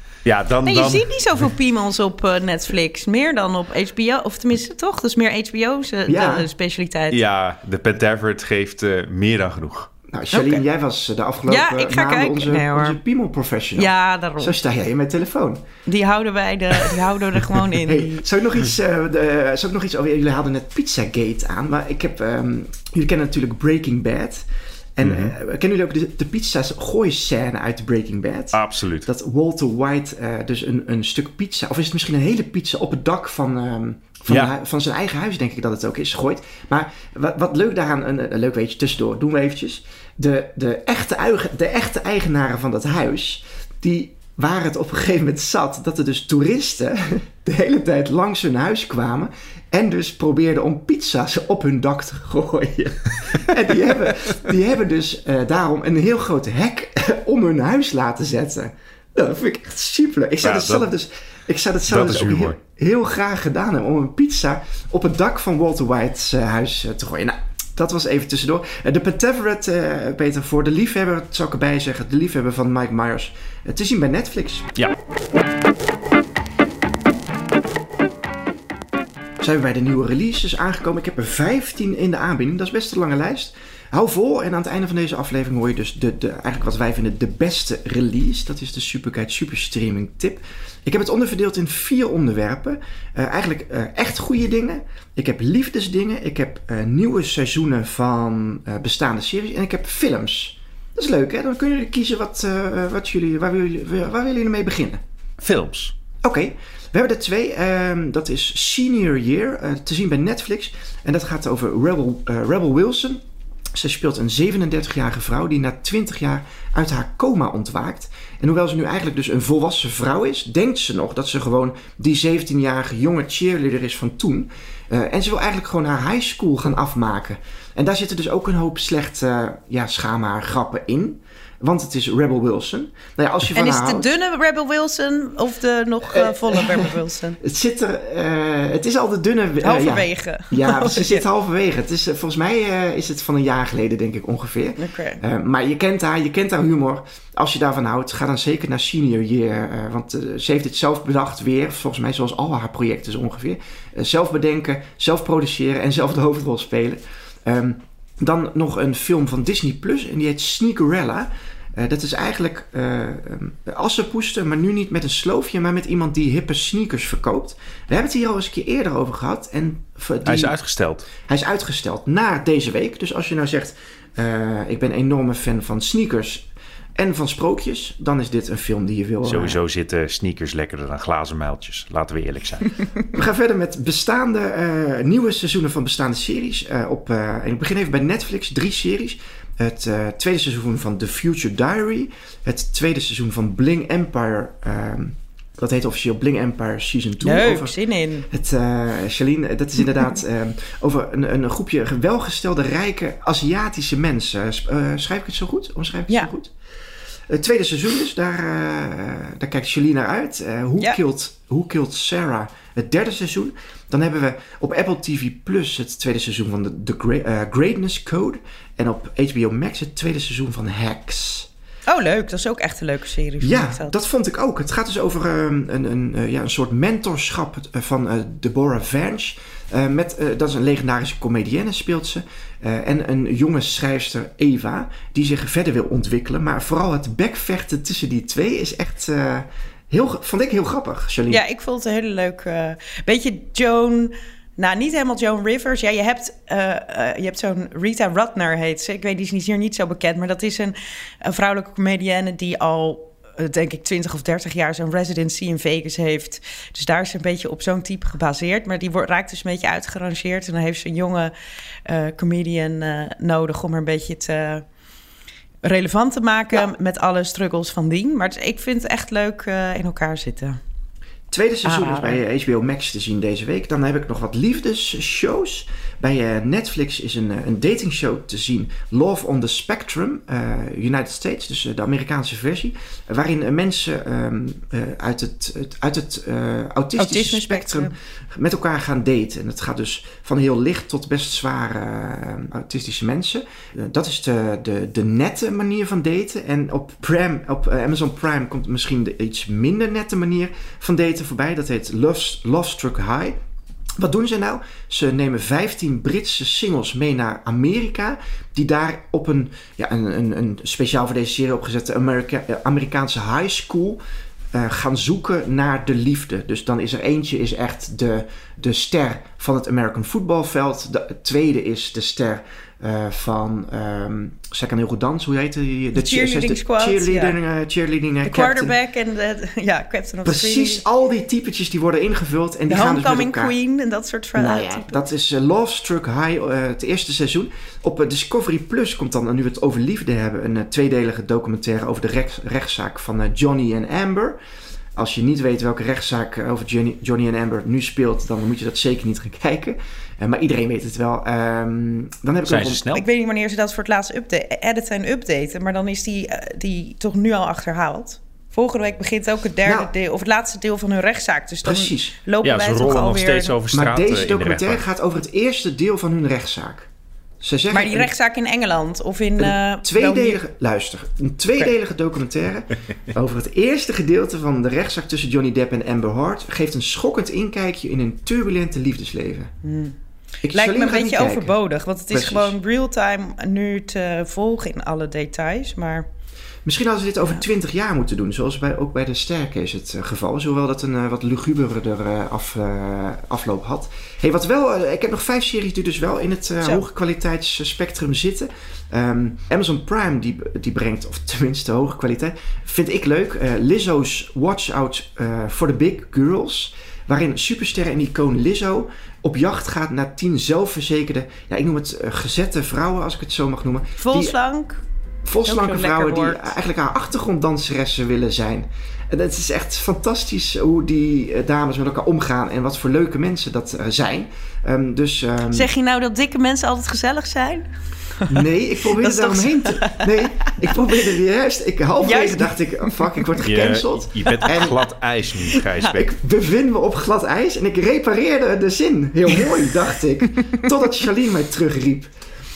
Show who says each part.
Speaker 1: Ja, dan...
Speaker 2: Nee, je
Speaker 1: dan
Speaker 2: ziet niet zoveel piemels op eh, Netflix. Meer dan op HBO. Of tenminste, toch? Dat is meer HBO's eh,
Speaker 3: Ja.
Speaker 2: de specialiteit.
Speaker 1: ja, de Pentavert geeft eh, meer dan genoeg.
Speaker 3: Nou Charlene, jij was eh, de afgelopen
Speaker 2: Ja, ik ga
Speaker 3: maanden
Speaker 2: kijken.
Speaker 3: onze,
Speaker 2: Nee, hoor.
Speaker 3: onze piemel professional.
Speaker 2: Ja, daarom.
Speaker 3: Zo sta jij in mijn telefoon.
Speaker 2: Die houden wij de, die houden we er gewoon in.
Speaker 3: Hey, zou ik nog iets, eh, de, zou ik nog iets over... Jullie hadden net Pizzagate aan, maar ik heb... ehm, jullie kennen natuurlijk Breaking Bad. En
Speaker 1: Mhm.
Speaker 3: eh, kennen jullie ook de, de pizza's gooiscène uit Breaking Bad?
Speaker 1: Absoluut.
Speaker 3: Dat Walter White eh, dus een, een stuk pizza... Of is het misschien een hele pizza op het dak van... ehm, van,
Speaker 1: Ja.
Speaker 3: de hu- van zijn eigen huis, denk ik dat het ook is, gooit. Maar wat, wat leuk daaraan, een, een leuk weetje tussendoor, doen we eventjes. De, de, echte, de echte eigenaren van dat huis, die waren het op een gegeven moment zat dat er dus toeristen de hele tijd langs hun huis kwamen en dus probeerden om pizza's op hun dak te gooien. en die hebben, die hebben dus eh, daarom een heel groot hek om hun huis laten zetten. Nou, dat vind ik echt super. Ik zou
Speaker 1: Ja,
Speaker 3: het zelf dus, ik zou het zelf dus heel, heel graag gedaan hebben om een pizza op het dak van Walter White's eh, huis eh, te gooien. Nou, dat was even tussendoor. Eh, de Pentaveret, eh, Peter, voor de liefhebber, zou ik erbij zeggen, de liefhebber van Mike Myers, eh, te zien bij Netflix.
Speaker 1: Ja.
Speaker 3: Zijn we bij de nieuwe releases aangekomen. Ik heb er 15 in de aanbieding. Dat is best een lange lijst. Hou vol en aan het einde van deze aflevering hoor je dus de, de, eigenlijk wat wij vinden de beste release. Dat is de Superguide Superstreaming tip. Ik heb het onderverdeeld in vier onderwerpen. Uh, eigenlijk uh, echt goede dingen. Ik heb liefdesdingen. Ik heb uh, nieuwe seizoenen van bestaande series. En ik heb films. Dat is leuk hè? Dan kunnen jullie kiezen wat, wat jullie, waar, willen jullie, waar willen jullie mee beginnen.
Speaker 1: Films.
Speaker 3: Oké, okay. we hebben er twee. Um, dat is Senior Year, uh, te zien bij Netflix. En dat gaat over Rebel, uh, Rebel Wilson. Ze speelt een 37-jarige vrouw die na 20 jaar uit haar coma ontwaakt. En hoewel ze nu eigenlijk dus een volwassen vrouw is, denkt ze nog dat ze gewoon die 17-jarige jonge cheerleader is van toen. Uh, en ze wil eigenlijk gewoon haar high school gaan afmaken. En daar zitten dus ook een hoop slechte, ja, schaam haar grappen in. Want het is Rebel Wilson. Nou ja, als je van
Speaker 2: en is het de dunne Rebel Wilson of de nog eh, volle Rebel Wilson?
Speaker 3: Het zit er. eh, het is al de dunne. eh,
Speaker 2: Halverwege.
Speaker 3: Ja, ja ze zit halverwege. Het is, eh, volgens mij eh, is het van een jaar geleden, denk ik ongeveer.
Speaker 2: Oké.
Speaker 3: Eh, maar je kent haar, je kent haar humor. Als je daarvan houdt, ga dan zeker naar Senior Year. eh, want eh, ze heeft het zelf bedacht weer. Volgens mij zoals al haar projecten zo ongeveer. Eh, zelf bedenken, zelf produceren en zelf de hoofdrol spelen. Ehm, dan nog een film van Disney Plus en die heet Sneakerella. Eh, dat is eigenlijk eh um, assenpoester, maar nu niet met een sloofje, maar met iemand die hippe sneakers verkoopt. We hebben het hier al eens een keer eerder over gehad. En
Speaker 1: Hij is uitgesteld.
Speaker 3: hij is uitgesteld naar deze week. Dus als je nou zegt, eh, ik ben een enorme fan van sneakers en van sprookjes, dan is dit een film die je wil. eh,
Speaker 1: Sowieso zitten sneakers lekkerder dan glazen muiltjes. Laten we eerlijk zijn.
Speaker 3: We gaan verder met bestaande, eh, nieuwe seizoenen van bestaande series. Eh, op, eh, en ik begin even bij Netflix, drie series. Het eh, tweede seizoen van The Future Diary. Het tweede seizoen van Bling Empire. ehm, dat heet officieel Bling Empire Season 2.
Speaker 2: Leuk,
Speaker 3: Over
Speaker 2: zin in.
Speaker 3: het, eh Charlene, dat is inderdaad ehm, over een, een groepje welgestelde, rijke Aziatische mensen. Eh, schrijf ik het zo goed? Omschrijf ik het
Speaker 2: Ja.
Speaker 3: zo goed? Het tweede seizoen dus, daar, eh, daar kijkt Charlene naar uit. Eh Who,
Speaker 2: Ja.
Speaker 3: killed, Who Killed Sarah, het derde seizoen. Dan hebben we op Apple TV Plus het tweede seizoen van de, The eh, Greatness Code. En op HBO Max het tweede seizoen van Hacks.
Speaker 2: Oh, leuk. Dat is ook echt een leuke serie.
Speaker 3: Ja,
Speaker 2: dat.
Speaker 3: dat vond ik ook. Het gaat dus over ehm, een, een, eh, ja, een soort mentorschap eh, van eh, Deborah Vance. Met, dat is een legendarische comedienne, speelt ze. En een jonge schrijfster, Eva, die zich verder wil ontwikkelen. Maar vooral het bekvechten tussen die twee is echt... heel, vond ik heel grappig, Charlene.
Speaker 2: Ja, ik vond het een hele leuk. beetje Joan. Nou, niet helemaal Joan Rivers. Ja, je hebt, eh, eh, je hebt zo'n Rita Rudner heet ze. Ik weet, die is hier niet zo bekend. Maar dat is een, een vrouwelijke comedienne die al, eh, denk ik, 20 of 30 jaar zo'n residency in Vegas heeft. Dus daar is ze een beetje op zo'n type gebaseerd. Maar die wordt, raakt dus een beetje uitgerangeerd. En dan heeft ze een jonge comedian nodig om er een beetje te relevant te maken
Speaker 3: Ja.
Speaker 2: met alle struggles van dien. Maar ik vind het echt leuk in elkaar zitten.
Speaker 3: Tweede seizoen is
Speaker 2: Aanrader.
Speaker 3: bij HBO Max te zien deze week. Dan heb ik nog wat liefdesshows. Bij eh, Netflix is een, eh, een datingshow te zien. Love on the Spectrum, eh, United States, dus de Amerikaanse versie. waarin mensen ehm, eh, uit het, uit het autistische
Speaker 2: Autisme
Speaker 3: spectrum
Speaker 2: spectrum.
Speaker 3: met elkaar gaan daten. En het gaat dus van heel licht tot best zware eh, autistische mensen. Dat is de, de, de nette manier van daten. En op, Prime, op Amazon Prime komt misschien de iets minder nette manier van daten voorbij. Dat heet Love, Love Struck High. Wat doen ze nou? Ze nemen 15 Britse singles mee naar Amerika. Die daar op een, ja, een, een, een speciaal voor deze serie opgezette Amerika, eh, Amerikaanse high school eh, gaan zoeken naar de liefde. Dus dan is er eentje is echt de, de ster van het American voetbalveld. De tweede is de ster eh, van, ehm heel goed dansen, hoe heet die?
Speaker 2: De cheerleading
Speaker 3: de
Speaker 2: squad,
Speaker 3: Cheerleading, eh, cheerleading eh,
Speaker 2: De quarterback en de ja, captain of
Speaker 3: Precies, al die typetjes die worden ingevuld en
Speaker 2: De
Speaker 3: die gaan dus met elkaar.
Speaker 2: queen en dat soort verhalen.
Speaker 3: Nou ja, dat is Love Struck High, het eerste seizoen. Op Discovery Plus komt dan, nu we het over liefde hebben, een tweedelige documentaire over de rechts- rechtszaak van Johnny en Amber. Als je niet weet welke rechtszaak over Johnny, Johnny en Amber nu speelt, dan moet je dat zeker niet gaan kijken. Eh, maar iedereen weet het wel. Ehm, dan heb ik
Speaker 1: Zijn ze snel?
Speaker 2: Ik weet niet wanneer ze dat voor het laatst update, editen en updaten, maar dan is die, eh, die toch nu al achterhaald. Volgende week begint ook het derde
Speaker 3: Nou.
Speaker 2: deel, of het laatste deel van hun rechtszaak. Dus dan
Speaker 3: Precies.
Speaker 2: lopen
Speaker 1: Ja,
Speaker 2: wij toch
Speaker 1: rollen nog
Speaker 2: alweer...
Speaker 1: steeds over straat
Speaker 3: Maar
Speaker 1: eh,
Speaker 3: deze
Speaker 1: de
Speaker 3: documentaire gaat over het eerste deel van hun rechtszaak. Ze zeggen
Speaker 2: Maar die rechtszaak in Engeland of in... eh,
Speaker 3: Een tweedelige, luister, een tweedelige documentaire over het eerste gedeelte van de rechtszaak tussen Johnny Depp en Amber Heard geeft een schokkend inkijkje in een turbulente liefdesleven. Ik,
Speaker 2: Lijkt me een beetje overbodig. Want het is gewoon real-time nu te volgen in alle details. Maar
Speaker 3: Misschien hadden ze dit over 20 jaar moeten doen, zoals bij, ook bij de Staircase het eh, geval is. Hoewel dat een eh, wat luguberder af, eh, afloop had. Hey, wat wel, ik heb nog vijf series die dus wel in het hoge kwaliteitsspectrum zitten. Ehm, Amazon Prime die, die brengt, of tenminste hoge kwaliteit, vind ik leuk. Lizzo's Watch Out for the Big Girls. Waarin supersterren en icoon Lizzo op jacht gaat naar tien zelfverzekerde, ja, ik noem het eh, gezette vrouwen, als ik het zo mag noemen.
Speaker 2: vol
Speaker 3: Die-
Speaker 2: slank.
Speaker 3: volslanke vrouwen die eigenlijk haar achtergronddanseressen willen zijn. En het is echt fantastisch hoe die eh, dames met elkaar omgaan en wat voor leuke mensen dat eh, zijn. Ehm, dus ehm,
Speaker 2: Zeg je nou dat dikke mensen altijd gezellig zijn?
Speaker 3: nee, ik probeerde
Speaker 2: Dat is
Speaker 3: daar
Speaker 2: toch
Speaker 3: te... Nee, ik probeerde juist... Ik, halverwege
Speaker 2: Juist.
Speaker 3: dacht ik, oh, fuck, ik word gecanceld.
Speaker 1: Je, je bent op
Speaker 3: En-
Speaker 1: glad ijs nu, Gijsbeek.
Speaker 3: Ik bevind me op glad ijs en ik repareerde de zin. Heel mooi, dacht ik. Totdat Charlene mij terugriep.